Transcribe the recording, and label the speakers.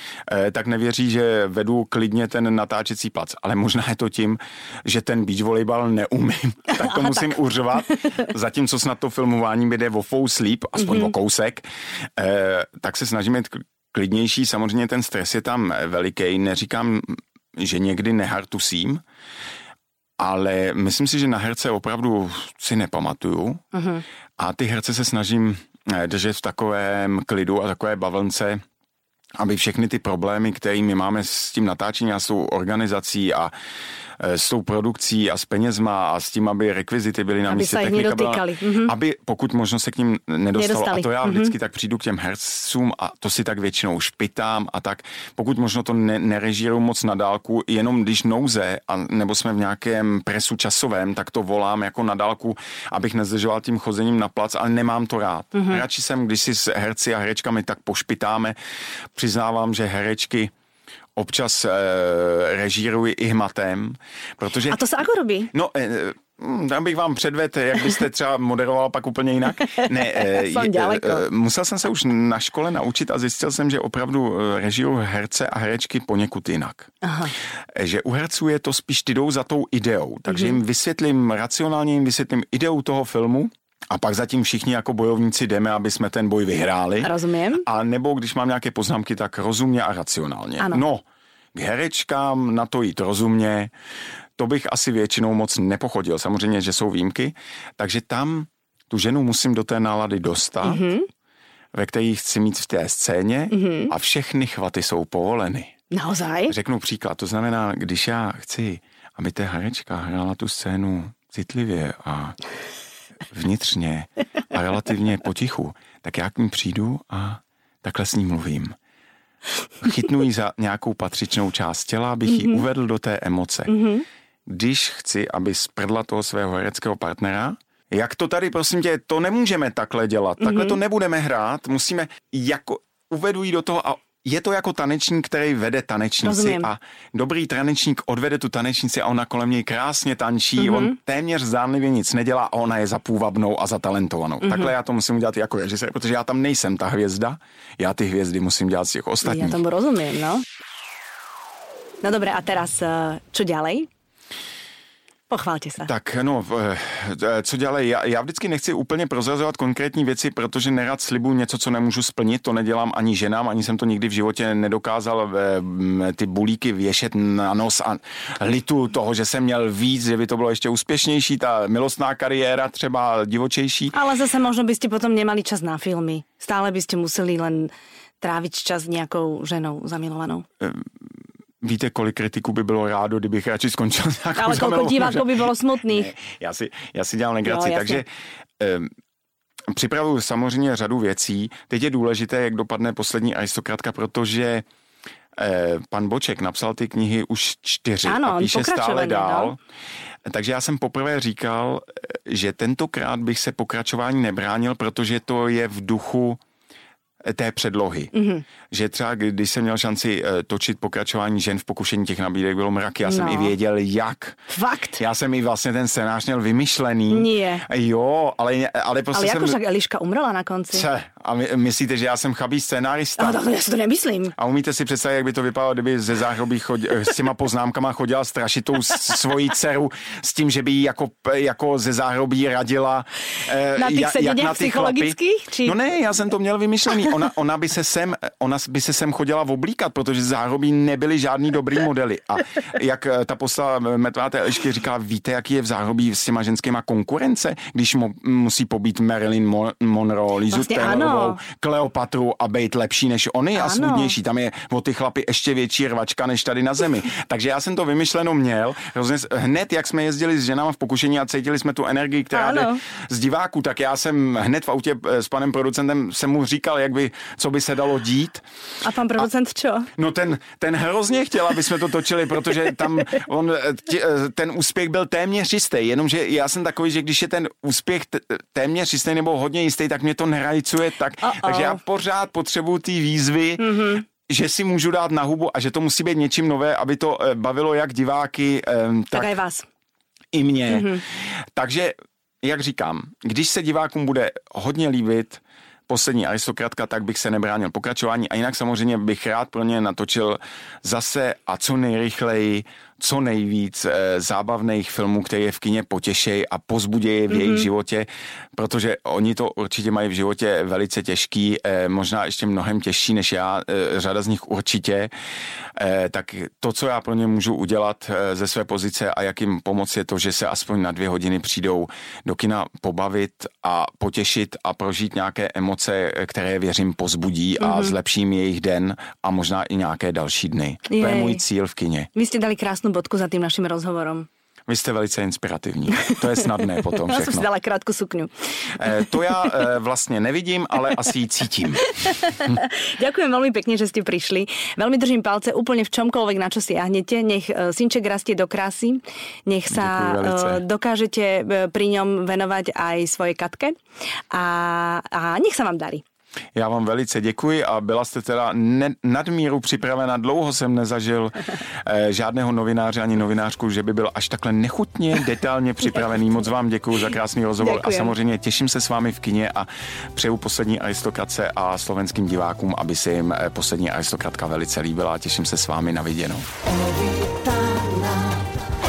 Speaker 1: eh, tak nevěří, že vedu klidně ten natáčecí plac. Ale možná je to tím, že ten beach volejbal neumím, tak to musím uřvat. Zatímco snad to filmování jde o full sleep, aspoň mm-hmm. o kousek, eh, tak se snažíme jít klidnější. Samozřejmě ten stres je tam veliký. Neříkám, že někdy nehartusím, ale myslím si, že na herce opravdu si nepamatuju. Uh-huh. A ty herce se snažím eh, držet v takovém klidu a takové bavlnce, aby všechny ty problémy, které my máme s tím natáčením a s tou organizací a s tou produkcí a s penězma a s tím, aby rekvizity byly na
Speaker 2: aby
Speaker 1: místě,
Speaker 2: technika byla, mm-hmm.
Speaker 1: aby pokud možno se k ním nedostalo.
Speaker 2: Nedostali.
Speaker 1: A to já mm-hmm. vždycky tak přijdu k těm hercům a to si tak většinou špitám a tak. Pokud možno to ne, nerežíruju moc na dálku, jenom když nouze, a, nebo jsme v nějakém presu časovém, tak to volám jako na dálku, abych nezdržoval tím chozením na plac, ale nemám to rád. Mm-hmm. Radši jsem, když si s herci a herečkami tak pošpitáme, přiznávám, že herečky občas e, režíruji i hmatem, protože...
Speaker 2: A to se ako robí?
Speaker 1: No, e, Dám bych vám předvedl, jak byste třeba moderoval pak úplně jinak. Ne,
Speaker 2: jsem je,
Speaker 1: musel jsem se už na škole naučit a zjistil jsem, že opravdu režiju herce a herečky poněkud jinak. Aha. Že u herců je to spíš ty jdou za tou ideou, takže mm-hmm. jim vysvětlím, racionálně jim vysvětlím ideu toho filmu, a pak zatím všichni jako bojovníci jdeme, aby jsme ten boj vyhráli.
Speaker 2: Rozumím.
Speaker 1: A nebo když mám nějaké poznámky, tak rozumně a racionálně.
Speaker 2: Ano.
Speaker 1: No, k herečkám na to jít rozumně, to bych asi většinou moc nepochodil. Samozřejmě, že jsou výjimky. Takže tam tu ženu musím do té nálady dostat, mm-hmm. ve které chci mít v té scéně mm-hmm. a všechny chvaty jsou povoleny.
Speaker 2: Naozaj?
Speaker 1: Řeknu příklad. To znamená, když já chci, aby ta herečka hrála tu scénu citlivě a vnitřně a relativně potichu, tak já k ní přijdu a takhle s ní mluvím. Chytnu ji za nějakou patřičnou část těla, abych mm-hmm. ji mhm. uvedl do té emoce. Mm-hmm. Když chci, aby sprdla toho svého hereckého partnera, jak to tady, prosím tě, to nemůžeme takhle dělat, takhle mm-hmm. to nebudeme hrát, musíme jako uvedu ji do toho a je to jako tanečník, který vede tanečnici
Speaker 2: Rozumím.
Speaker 1: a dobrý tanečník odvede tu tanečnici a ona kolem něj krásně tančí, mm-hmm. on téměř zdánlivě nic nedělá a ona je zapůvabnou a zatalentovanou. Mm-hmm. Takhle já to musím udělat jako režisér, protože já tam nejsem ta hvězda, já ty hvězdy musím dělat z těch ostatních.
Speaker 2: Já tomu rozumím, no. No dobré, a teraz, čo eh, ďalej? Pochválte se.
Speaker 1: Tak no, eh, co dělají? Já, já vždycky nechci úplně prozrazovat konkrétní věci, protože nerad slibuju něco, co nemůžu splnit. To nedělám ani ženám, ani jsem to nikdy v životě nedokázal eh, ty bulíky věšet na nos a litu toho, že jsem měl víc, že by to bylo ještě úspěšnější, ta milostná kariéra třeba divočejší.
Speaker 2: Ale zase možno byste potom nemali čas na filmy. Stále byste museli len tráviť čas s nějakou ženou zamilovanou.
Speaker 1: Eh, Víte, kolik kritiků by bylo rádo, kdybych radši skončil nějakou
Speaker 2: Ale kolik diváků by bylo smutných. Ne,
Speaker 1: já, si, já si dělám legraci, takže um, připravuju samozřejmě řadu věcí. Teď je důležité, jak dopadne poslední aristokratka, protože eh, pan Boček napsal ty knihy už čtyři
Speaker 2: ano,
Speaker 1: a píše stále dál.
Speaker 2: No.
Speaker 1: Takže já jsem poprvé říkal, že tentokrát bych se pokračování nebránil, protože to je v duchu té předlohy. Mm-hmm. Že třeba, když jsem měl šanci uh, točit pokračování žen v pokušení těch nabídek, bylo mraky, já no. jsem i věděl, jak.
Speaker 2: Fakt?
Speaker 1: Já jsem i vlastně ten scénář měl vymyšlený.
Speaker 2: Nie.
Speaker 1: Jo, ale, ale prostě
Speaker 2: Ale jako
Speaker 1: jsem...
Speaker 2: však Eliška umrela na konci.
Speaker 1: Ce, a my, myslíte, že já jsem chabý scénárista?
Speaker 2: No, tak já si to nemyslím.
Speaker 1: A umíte si představit, jak by to vypadalo, kdyby ze záhrobí chodil, s těma poznámkama chodila strašitou svoji dceru s tím, že by jí jako, jako ze záhrobí radila
Speaker 2: eh, na těch jak, jak na ty chlapy. Či...
Speaker 1: No ne, já jsem to měl vymyšlený. Ona, ona by se sem, ona by se sem chodila oblíkat, protože záhrobí nebyly žádný dobrý modely. A jak eh, ta postava Metváté Elišky říkala, víte, jaký je v záhrobí s těma ženskýma konkurence, když mo, musí pobít Marilyn Monroe, Lizu vlastně Taylorovou, Kleopatru a být lepší než oni a svůdnější. Tam je o ty chlapy ještě větší rvačka než tady na zemi. Takže já jsem to vymyšleno měl. Hrozně, hned, jak jsme jezdili s ženama v pokušení a cítili jsme tu energii, která ano. jde z diváků, tak já jsem hned v autě eh, s panem producentem jsem mu říkal, jak by, co by se dalo dít.
Speaker 2: A pan producent čo?
Speaker 1: No ten, ten hrozně chtěl, aby jsme to točili, protože tam on, eh, tě, eh, ten úspěch byl téměř jistý, jenomže já jsem takový, že když je ten úspěch téměř jistý nebo hodně jistý, tak mě to nerajcuje tak, tak. Uh-oh. Takže já pořád potřebuju ty výzvy, mm-hmm že si můžu dát na hubu a že to musí být něčím nové, aby to eh, bavilo jak diváky,
Speaker 2: tak, tak i vás.
Speaker 1: I mě. Mm-hmm. Takže, jak říkám, když se divákům bude hodně líbit, poslední aristokratka, tak bych se nebránil pokračování. A jinak samozřejmě bych rád pro ně natočil zase a co nejrychleji co nejvíc e, zábavných filmů, které je v kině potěšej a pozbudějí v mm-hmm. jejich mhm. životě, protože oni to určitě mají v životě velice těžký, e, možná ještě mnohem těžší než já, e, řada z nich určitě, e, tak to, co já pro ně můžu udělat e, ze své pozice a jak jim pomoci je to, že se aspoň na dvě hodiny přijdou do kina pobavit a potěšit a prožít nějaké emoce, které věřím pozbudí mm-hmm. a mhm. zlepší jejich den a možná i nějaké další dny. Jej. To je můj cíl v kině.
Speaker 2: Vy jste dali krásnou krásnu bodku za tým naším rozhovorom.
Speaker 1: Vy jste velice inspirativní. To je snadné potom všechno. Já
Speaker 2: jsem si dala krátku sukňu.
Speaker 1: E, to já e, vlastně nevidím, ale asi ji cítím.
Speaker 2: Ďakujem veľmi pekne, že ste prišli. Veľmi držím palce úplne v čomkoľvek, na čo siahnete. Nech e, synček rastie do krásy. Nech sa dokážete pri ňom venovať aj svojej katke. A, a nech sa vám darí.
Speaker 1: Já vám velice děkuji a byla jste teda ne, nadmíru připravena. Dlouho jsem nezažil eh, žádného novináře ani novinářku, že by byl až takhle nechutně, detailně připravený. Moc vám děkuji za krásný rozhovor Děkujem. a samozřejmě těším se s vámi v kině a přeju poslední aristokratce a slovenským divákům, aby se jim eh, poslední aristokratka velice líbila a těším se s vámi na viděnou. Every